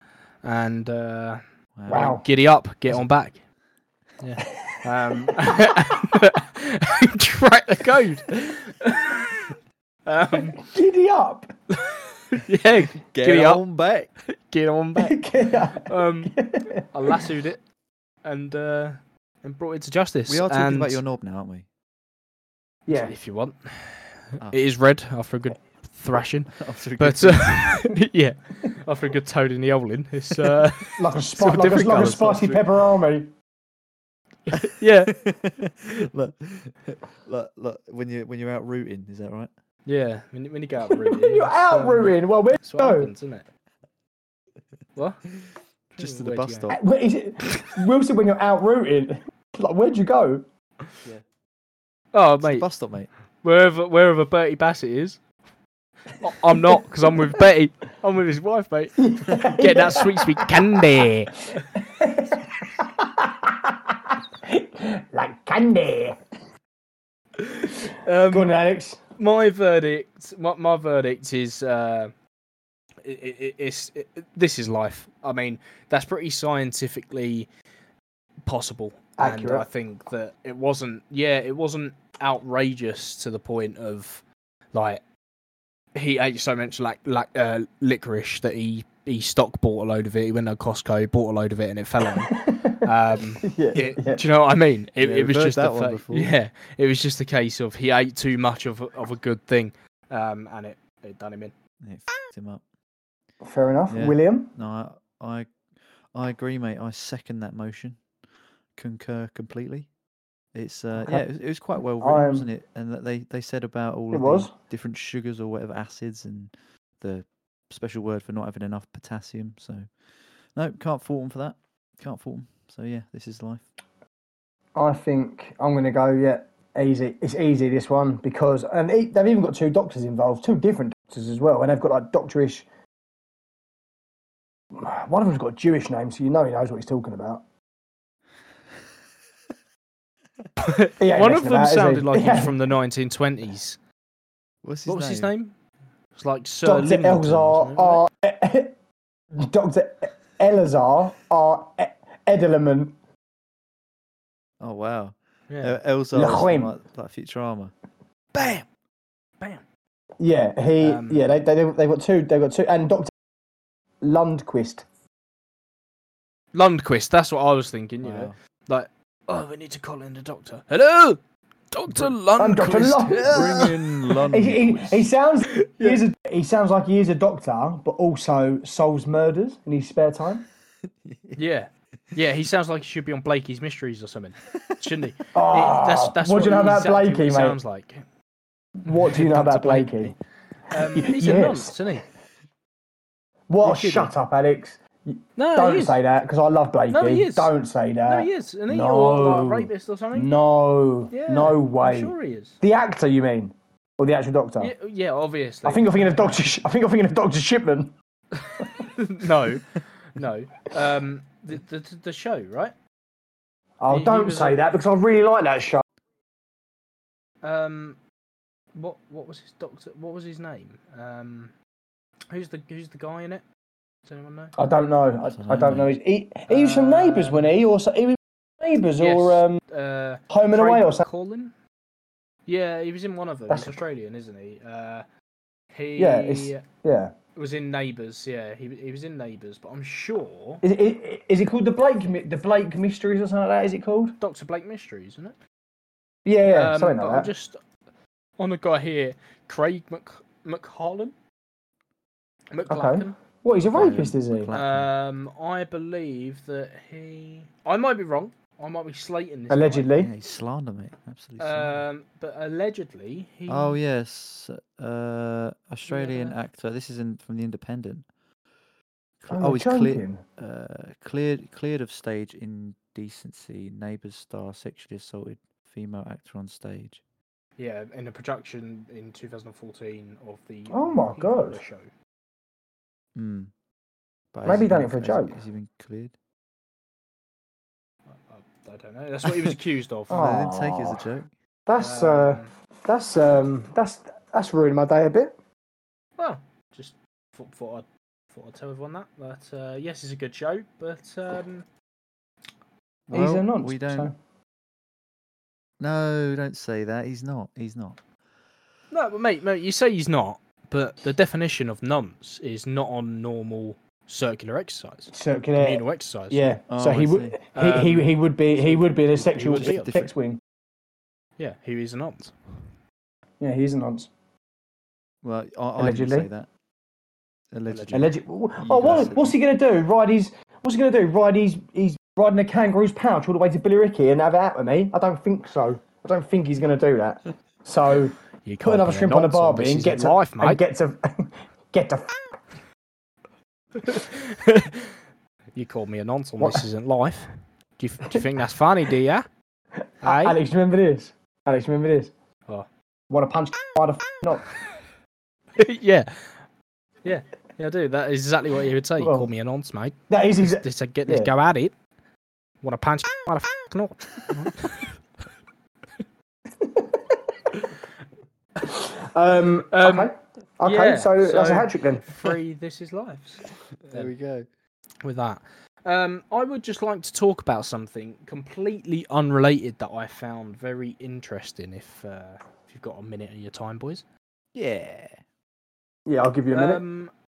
and uh, Wow. giddy up, get on back. Yeah. Um, crack the code. um, Giddy up. yeah, Get Giddy up. on back. get on back. Get up. Um, I lassoed it and uh, and brought it to justice. We are talking and about your knob now, aren't we? yeah. if you want. Ah. It is red after a good thrashing, After a good but uh, yeah, after a good toad in the olin, it's uh, Like a, spi- like a, different like a colours, spicy pepperoni. yeah, look, look, look, when you when you're out rooting, is that right? yeah. When, you- when you go out rooting, You're that's, out um, ruining. Well, where That's you what go? happens, isn't it? What? Just to Where'd the you bus go? stop. Uh, where is it? Wilson, when you're out rooting, like where'd you go? Oh It's the mate, bus stop, mate. wherever wherever Bertie Bassett is, I- I'm not because I'm with Betty. I'm with his wife, mate. Get that sweet sweet candy. like candy. Um, Go on, Alex. my verdict my, my verdict is uh i i it's i this is life i mean that's pretty scientifically possible and i Accurate. think that it wasn't yeah it wasn't outrageous to the point of like he ate so much like like uh, licorice that he he stock bought a load of it he went to costco bought a load of it and it fell on him um yeah, it- yeah. Do you know what I mean? It, Yeah, it we've was heard just that a one fa- before. yeah, it was just a case of he ate too much of a- of a good thing, um, and it it done him in. and it f***ed him up. Fair enough. Yeah. William? No, I, I, I agree, mate. I second that motion. Concur completely. It's uh, Okay. yeah, it was, it was quite well written, I'm- wasn't it? And that they they said about all It of was. the different sugars or whatever acids and the special word for not having enough potassium. So no, can't fault them for that. Can't fault them. So yeah, this is life. I think I'm going to go, yeah, easy. It's easy, this one, because and e- they've even got two doctors involved, two different doctors as well, and they've got like doctorish. One of them's got a Jewish name, so you know he knows what he's talking about. He ain't One of messing them about, is he? sounded like he Yeah. was from the 1920s. What's his What was name? his name? It's like Sir Dr. Limington or Elzar something, wasn't R. Dr. e-, Elazar R. E- Edelman. Oh wow, it? Yeah. yeah. Elzar is from, Lahoim. like, like Futurama. Bam! Bam! Yeah, he. Um, yeah, they they they've got two. They've got two, and Doctor Lundquist. Lundquist, that's what I was thinking, you know. Wow. Like, oh, we need to call in the doctor. Hello, Doctor I'm Dr. Lundquist. Lund- Yeah. Bring in He, he, Lundquist. he sounds. He, is a, he sounds like he is a doctor, but also solves murders in his spare time. yeah, yeah. He sounds like he should be on Blakey's Mysteries or something, shouldn't he? It- Ah, that's that's what do you know about exactly what Blakey, he mate? Sounds like. What do you know Dr. about Blakey? Um, Y- he's a yes. nonce, isn't he? What? You Shut up, Alex. No, Don't he is. say that, because I love Blakey. No, he is. Don't say No, that. he is. Isn't he? Or No. like, a rapist or something? No, Yeah, no I'm way. sure he is. The actor, you mean, or the actual doctor? Yeah, yeah obviously. I think you're thinking of Doctor. Sh- I think you're thinking of Doctor Shipman. no, no. Um, the, the the show, right? Oh, He- he don't was say a- that because I really like that show. Um, what what was his doctor? What was his name? Um, who's the who's the guy in it? Does anyone know? I don't know. I, I don't know. He, he, he was from Neighbours, wasn't he? Or so- he was from Neighbours or Yes. um, Uh, Home and Away or something. Colin. Yeah, he was in one of them. That's He's a- Australian, isn't he? Uh, he Yeah, it's- Yeah. was in Neighbours. Yeah, he he was in Neighbours, but I'm sure Is it, is- is it called the Blake My- the Blake Mysteries or something like that? Is it called? Doctor Blake Mysteries, isn't it? Yeah, yeah, um, something but like I'm that. just on the guy here, Craig Mc McHarlan. McLaughlin. What? He's a Brian rapist, is he? McLaren. Um, I believe that he. I might be wrong. I might be slating this. guy. Allegedly. Yeah, he's slander, mate. Absolutely. slander. Um, but allegedly he. Oh yes, uh, Australian actor. This is in from the Independent. Cle- you're oh, he's clear, joking. uh, cleared cleared of stage indecency. Neighbours star sexually assaulted female actor on stage. Yeah, in a production in 2014 of the. Oh my Rocky God. Horror Show. Hmm. But has Maybe he done been it for a cl- has joke. Has he been cleared? I, I, I don't know. That's what he was accused of. Oh, No, they didn't take it as a joke. That's uh, Um, that's um, that's that's ruined my day a bit. Well, just thought, thought I'd thought I'd tell everyone that. But uh, yes, it's a good show. But um, he's Well, a nonce. We don't. so- No, don't say that. He's not. He's not. no, but mate, mate, you say he's not, but the definition of nonce is not on normal circular exercise, circular. communal exercise. Yeah. Oh, so I he would see. he, he he would be he would be in a He sexual would be a sex wing. Yeah, who is a nonce? Yeah, he's a nonce. Well, I, I didn't say Allegedly. that. Allegedly. Alleged. Oh, guys what, said what's he going to do? Ride his? What's he going to do? Ride his? He's riding a kangaroo's pouch all the way to Billy Ricky and have it out with me? I don't think so. I don't think he's going to do that. So You put another shrimp on a barbie and get to life, And mate. get to get to. you called me a nonce on What? this isn't life. Do you, do you think that's funny, do ya? Hey? Alex, remember this? Alex, remember this? What? Want to punch? Why the f- not? yeah. Yeah. Yeah, I do. That is exactly what you would say. You Well- call me a nonce, mate. That is his. Just to get this Yeah. go at it. Want to punch? Why the f- not? Um. Um, okay. Okay. yeah, so, that's so- a hat trick then. Free. This is life. There we go. with that. Um, I would just like to talk about something completely unrelated that I found very interesting. If uh, if you've got a minute of your time, boys. Yeah. Yeah, I'll give you a minute. Um,